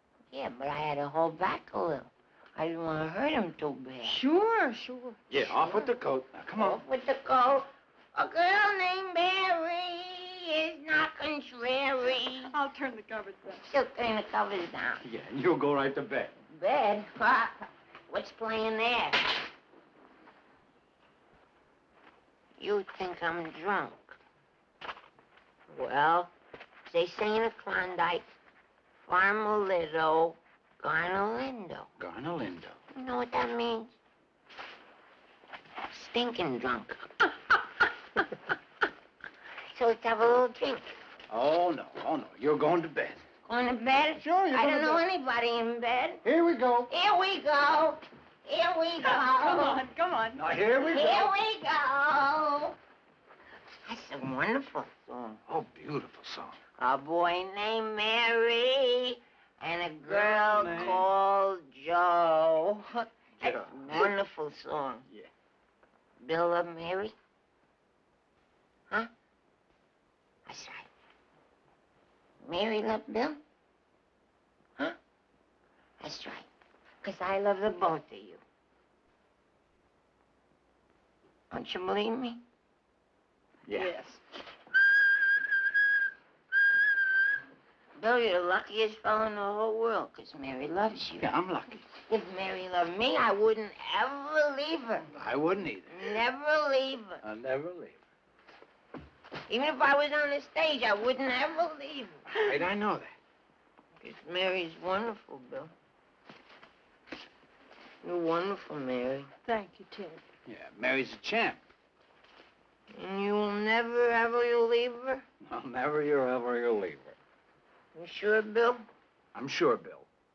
Yeah, but I had to hold back a little. I didn't want to hurt him too bad. Sure, sure. Yeah, off with the coat. Now, come on. Off with the coat. A girl named Mary is not contrary. I'll turn the covers down. She'll turn the covers down. Yeah, and you'll go right to bed. Bed? What's playing there? You think I'm drunk. Well, they say in a Klondike, Farmalito, Garnolindo. Garnolindo. You know what that means? Stinking drunk. so let's have a little drink. Oh, no, oh, no. You're going to bed. Going to bed? Sure, you're I don't know bed. anybody in bed. Here we go. Here we go. Here we go. Come on, come on. Now, here we go. Here we go. That's a wonderful song. Oh, beautiful song. A boy named Mary and a girl Girl named- called Joe. That's Joe. a wonderful song. Yeah. Bill love Mary? Huh? That's right. Mary loved Bill? Huh? That's right. Because I love the both of you. Don't you believe me? Yeah. Yes. Bill, you're the luckiest fellow in the whole world, 'cause Mary loves you. Yeah, I'm lucky. If Mary loved me, I wouldn't ever leave her. I wouldn't either. Never leave her. I'll never leave. Her. Even if I was on the stage, I wouldn't ever leave her. Right, I know that. Because Mary's wonderful, Bill. You're wonderful, Mary. Thank you, Ted. Yeah, Mary's a champ. And you'll never, ever you'll leave her? I'll never, you're ever, you'll leave her. You sure, Bill? I'm sure, Bill.